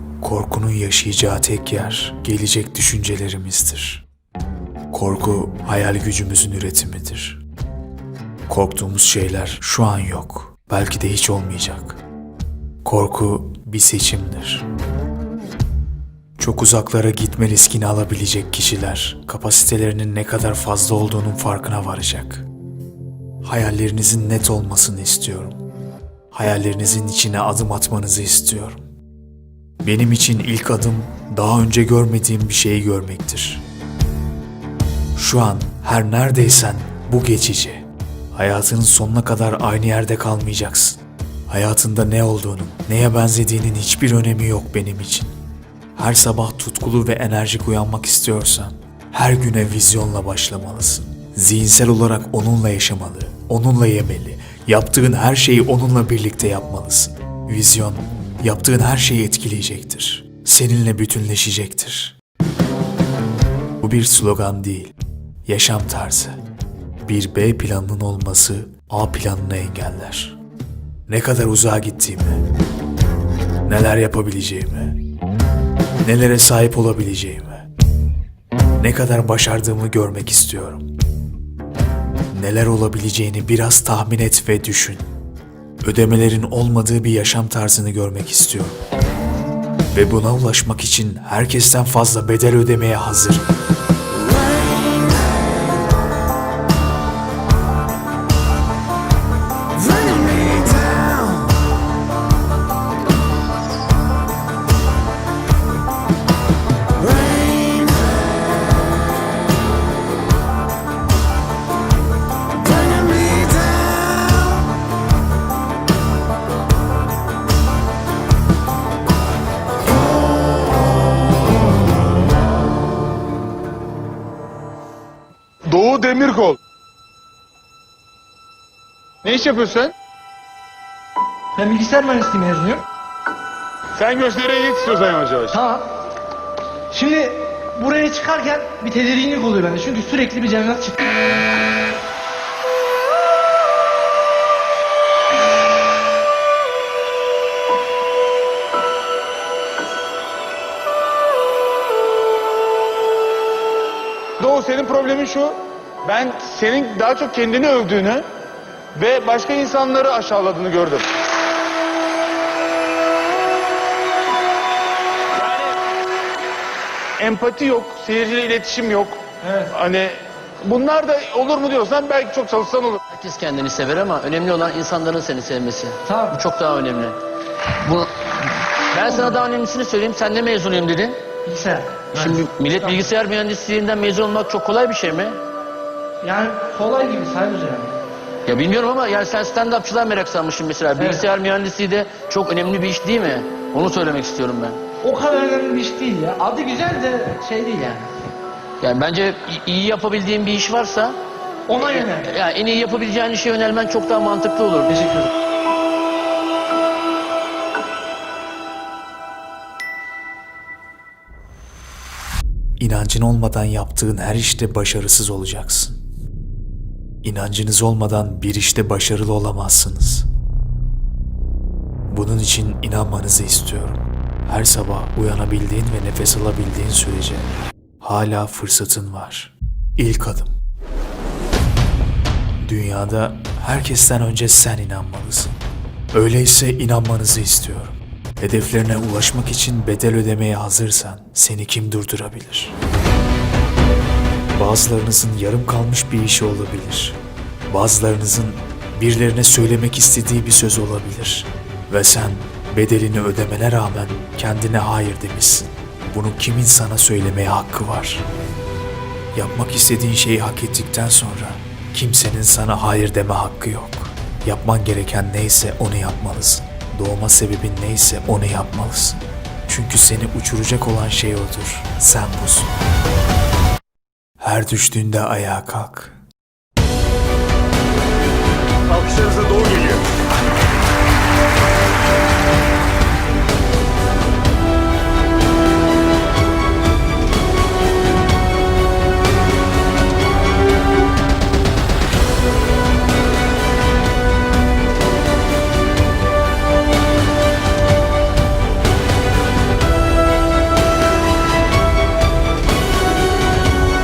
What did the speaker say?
Korkunun yaşayacağı tek yer gelecek düşüncelerimizdir. Korku hayal gücümüzün üretimidir. Korktuğumuz şeyler şu an yok. Belki de hiç olmayacak. Korku bir seçimdir. Çok uzaklara gitme riskini alabilecek kişiler kapasitelerinin ne kadar fazla olduğunun farkına varacak. Hayallerinizin net olmasını istiyorum. Hayallerinizin içine adım atmanızı istiyorum. Benim için ilk adım daha önce görmediğim bir şeyi görmektir. Şu an her neredeysen bu geçici. Hayatının sonuna kadar aynı yerde kalmayacaksın. Hayatında ne olduğunun, neye benzediğinin hiçbir önemi yok benim için. Her sabah tutkulu ve enerjik uyanmak istiyorsan, her güne vizyonla başlamalısın. Zihinsel olarak onunla yaşamalı, onunla yemeli, yaptığın her şeyi onunla birlikte yapmalısın. Vizyon, yaptığın her şeyi etkileyecektir. Seninle bütünleşecektir. Bu bir slogan değil, yaşam tarzı. Bir B planının olması A planını engeller. Ne kadar uzağa gittiğimi, neler yapabileceğimi, nelere sahip olabileceğimi, ne kadar başardığımı görmek istiyorum. Neler olabileceğini biraz tahmin et ve düşün. Ödemelerin olmadığı bir yaşam tarzını görmek istiyorum. Ve buna ulaşmak için herkesten fazla bedel ödemeye hazırım. Doğu Demirkol. Ne iş yapıyorsun sen? Ben bilgisayar mühendisliği mezunuyum. Sen gösteriye git istiyorsan yavaş yavaş. Tamam. Şimdi buraya çıkarken bir tedirginlik oluyor bende. Çünkü sürekli bir cennet çıktı. Doğu senin problemin şu. Ben senin daha çok kendini övdüğünü ve başka insanları aşağıladığını gördüm. Yani empati yok, seyirciyle iletişim yok. Evet. Hani bunlar da olur mu diyorsan belki çok çalışsan olur. Herkes kendini sever ama önemli olan insanların seni sevmesi. Tamam. Bu çok daha önemli. Bu ben sana daha önemlisini söyleyeyim. Sen ne mezunuyum dedin? Bilgisayar. Şimdi millet bilgisayar mühendisliğinden mezun olmak çok kolay bir şey mi? Yani kolay gibi sayılır yani. Ya bilmiyorum ama yani sen stand-upçılığa merak salmışsın mesela. Bilgisayar mühendisliği de çok önemli bir iş değil mi? Onu söylemek istiyorum ben. O kadar önemli bir iş değil ya. Adı güzel de şey değil yani. Yani bence i- iyi yapabildiğin bir iş varsa Ona yönel. ya en iyi yapabileceğin işe yönelmen çok daha mantıklı olur. Teşekkür ederim. İnancın olmadan yaptığın her işte başarısız olacaksın. İnancınız olmadan bir işte başarılı olamazsınız. Bunun için inanmanızı istiyorum. Her sabah uyanabildiğin ve nefes alabildiğin sürece hala fırsatın var. İlk adım. Dünyada herkesten önce sen inanmalısın. Öyleyse inanmanızı istiyorum. Hedeflerine ulaşmak için bedel ödemeye hazırsan seni kim durdurabilir? Bazılarınızın yarım kalmış bir işi olabilir. Bazılarınızın birilerine söylemek istediği bir söz olabilir. Ve sen bedelini ödemene rağmen kendine hayır demişsin. Bunu kimin sana söylemeye hakkı var? Yapmak istediğin şeyi hak ettikten sonra kimsenin sana hayır deme hakkı yok. Yapman gereken neyse onu yapmalısın. Doğma sebebin neyse onu yapmalısın. Çünkü seni uçuracak olan şey odur. Sen busun. Her düştüğünde ayağa kalk. Alkışlarınızla